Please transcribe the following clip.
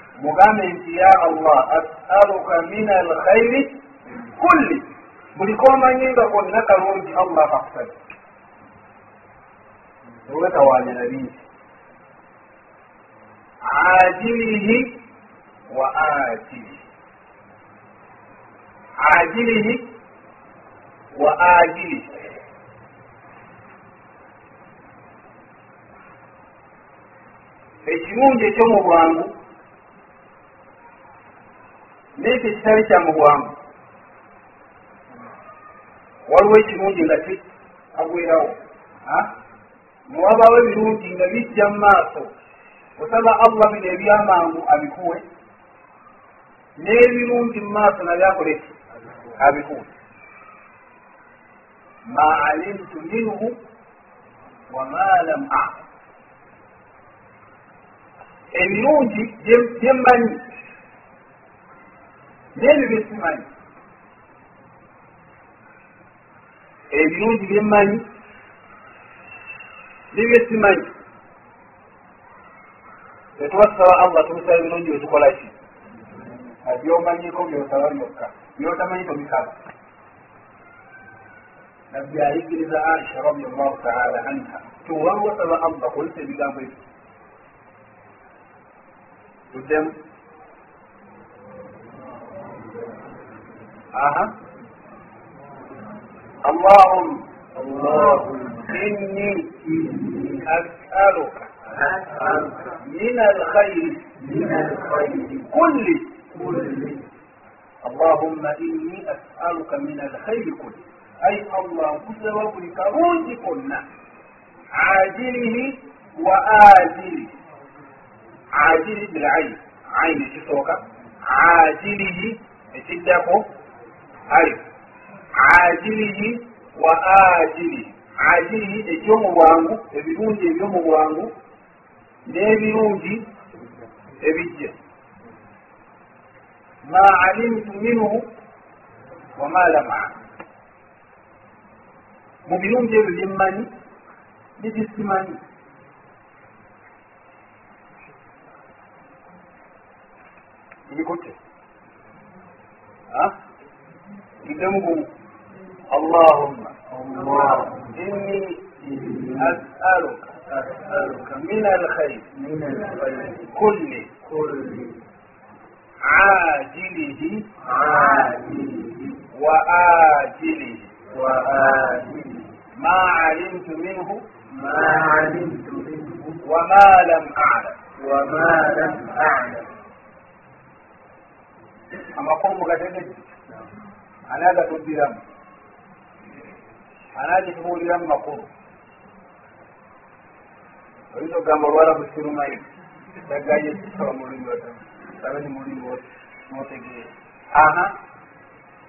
Mugambe nti ya allah asaluka min alkhairi kulli. Buli komanyi nga konna kalungi allah kakusabe owetawanya nabingi ajilihi wa ajilihi ajilihi wa ajilihi ekirungi ekyomu bwangu naekyo ekitali kya mu bwangu. Waliwo ekirungi nga agwerawo newabawo ebirungi nga bijja mu maaso osaba allah bino ebyamangu abikuwe n'ebirungi mu maaso nabyakoleki abikuwe ma alimtu minhu wama lam alam. Ebirungi byemmanyi n'ebyo byesimanyi ebirungi byemmanyi nebyesimanyi tetubasaba allah tubisaba ebirungi byetukolaki byomanyiko byosaba byokka byotamanyi tobisaba nabbi ayigiriza aisha radiallahu taala anha. Tiwawasaba allah kozesa ebigambo ebyo tuddemu aha. Allahumma inni as'aluka. Min alkhayri. Kulli allahumma inni as'aluka min alkhayri kulli. Ay allah nkusaba buli kalungi konna ajilihi wa ajilihi ajili bilaini aini ekisooka ajilihi ekiddako alif ajilihi wa ajilihi ajilihi ekyomu bwangu ebirungi ebyomu bwangu n'ebirungi ebijja ma alimtu minhu wama lam alam mu birungi ebyo byemmanyi nebisimanyi ibikutte idemu gumu allahumma inni as'aluka min alkhayr kulli عاجله وآجله. ما علمت منه. ما علمت منه. وما لم أعلم. وما لم أعلم. amakomu gategedde ani agatuddiramu ani agitubuulira mu makulu oyinza okugamba olwala busirumayo tagayo ekisaba mulimi otamu sabe ni mulimi notegeera aha.